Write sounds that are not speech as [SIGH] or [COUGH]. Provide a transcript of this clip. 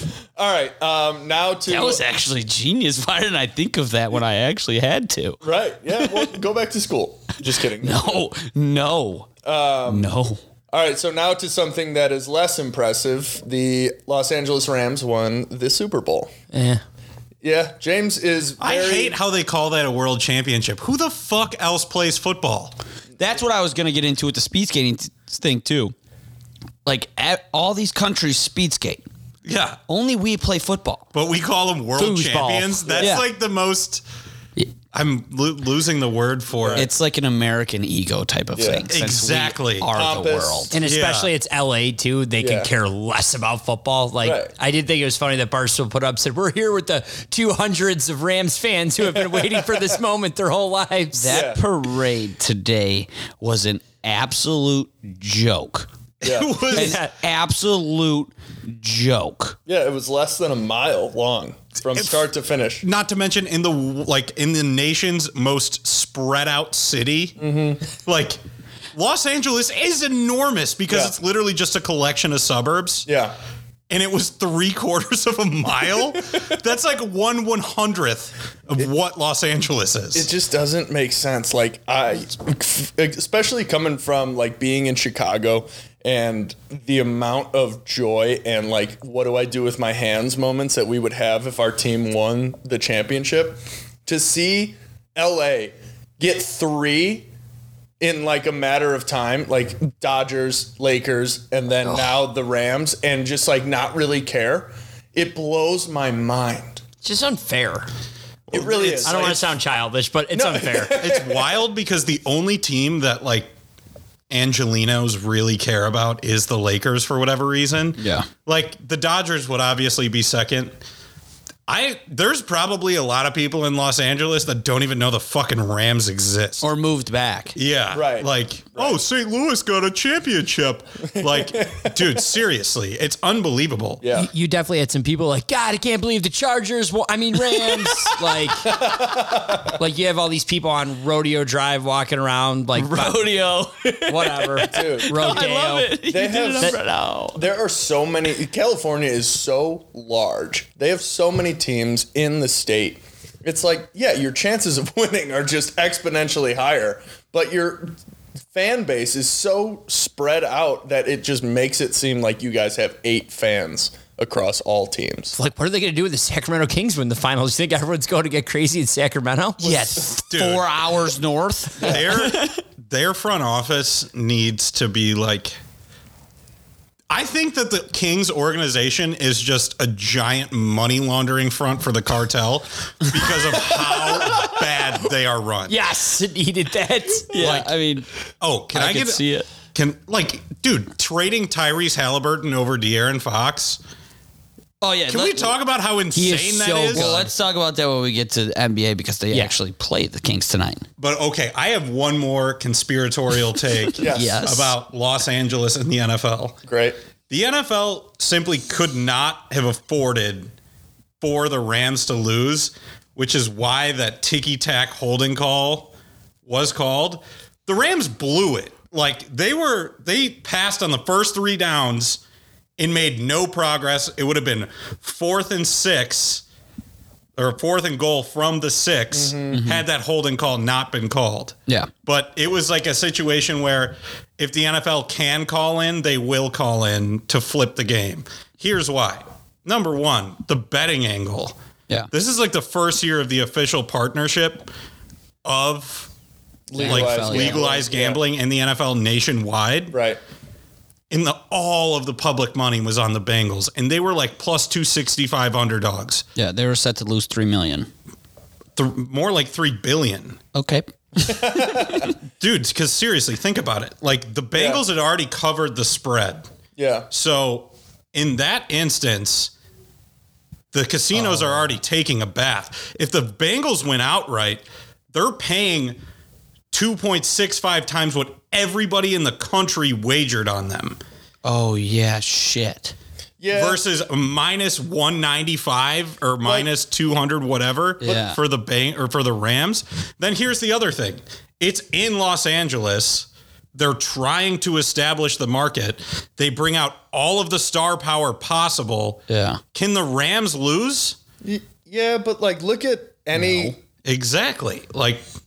All right. Um, now to That was actually genius. [LAUGHS] Why didn't I think of that when I actually had to? right. Yeah. Well, go back to school. Just [LAUGHS] kidding. No, no, no. All right. So now to something that is less impressive. The Los Angeles Rams won the Super Bowl. Yeah. Yeah. James is. I Very, hate how they call that a world championship. Who the fuck else plays football? That's what I was going to get e, into with the speed skating t- thing too. Like at, all these countries speed skate. Yeah. Only we play football. But we call them world Foosball. champions. That's Yeah. like the most. I'm lo- losing the word for it. It's like an American ego type of Yeah. thing. since we Exactly. are the Pompous. world. And especially it's LA too. They Yeah. could care less about football. Like Right. I did think it was funny that Barstool put up said, "We're here with the two hundreds of Rams fans who have been waiting for this moment their whole lives." That parade today was an absolute joke. Yeah. An Yeah. absolute joke. yeah, it was less than a mile long from start to finish. not to mention in the like in the nation's most spread out city Mm-hmm. like los angeles is enormous because Yeah. it's literally just a collection of suburbs Yeah. and it was three quarters of a mile that's like one one hundredth of what los angeles is It just doesn't make sense. Like I, especially coming from like being in Chicago and the amount of joy and like what do I do with my hands moments that we would have if our team won the championship. To see LA get three in like a matter of time, like Dodgers, Lakers, and then now the Rams, and just like not really care, it blows my mind. It's just unfair. It really It's- is. I don't want to sound childish, but it's unfair. it's wild because the only team that like Angelinos really care about is the Lakers for whatever reason. Yeah. Like the Dodgers would obviously be second. I there's probably a lot of people in Los Angeles that don't even know the fucking Rams exist. Or moved back. yeah. Right. Like, oh, St. Louis got a championship. Like, dude, seriously, it's unbelievable. Yeah. You, you definitely had some people like, God, I can't believe the Chargers. Well, I mean Rams. like, like you have all these people on Rodeo Drive walking around like Rodeo. whatever. Dude. Rodeo. I love it. [LAUGHS] You They did have- it on Rodeo. There are so many. California is so large. They have so many teams in the state. It's like, yeah, your chances of [LAUGHS] winning are just exponentially higher, but your fan base is so spread out that it just makes it seem like you guys have eight fans across all teams. Like, what are they going to do with the Sacramento Kings win the finals? You think everyone's going to get crazy in Sacramento? Yes. Dude. Four hours north. their their front office needs to be like I think that the Kings organization is just a giant money laundering front for the cartel because of how bad they are run. [LAUGHS] Yes, it needed that. [LAUGHS] Yeah. I mean, Oh, can I, I get could see it. Can like, dude, trading Tyrese Halliburton over De'Aaron Fox? oh, yeah. Can we let- talk about how is insane that so is? good. Well, let's talk about that when we get to the NBA because they actually play the Kings tonight. But okay, I have one more conspiratorial take Yes. Yes. about Los Angeles and the NFL. Great. The NFL simply could not have afforded for the Rams to lose, which is why that ticky tack holding call was called. The Rams blew it. Like they were, they passed on the first three downs and made no progress. It would have been fourth and six or fourth and goal from the 6 had that holding call not been called. Yeah. But it was like a situation where if the NFL can call in, they will call in to flip the game. Here's why. Number one, the betting angle. Yeah. This is like the first year of the official partnership of Legalized like legalized gambling in the NFL nationwide. Right. And the all of the public money was on the Bengals. And they were like plus two sixty five underdogs. Yeah, they were set to lose three million. Th- more like three billion. Okay. Dude, because seriously, think about it. Like the Bengals had already covered the spread. Yeah. So in that instance, the casinos are already taking a bath. If the Bengals win outright, they're paying 2.65 times what everybody in the country wagered on them Oh yeah, shit. Yeah. versus minus 195 or minus 200 whatever Yeah. for the bang or for the Rams. Then here's the other thing. It's in Los Angeles. They're trying to establish the market. They bring out all of the star power possible. Yeah. Can the Rams lose? yeah, but like look at any Exactly. Like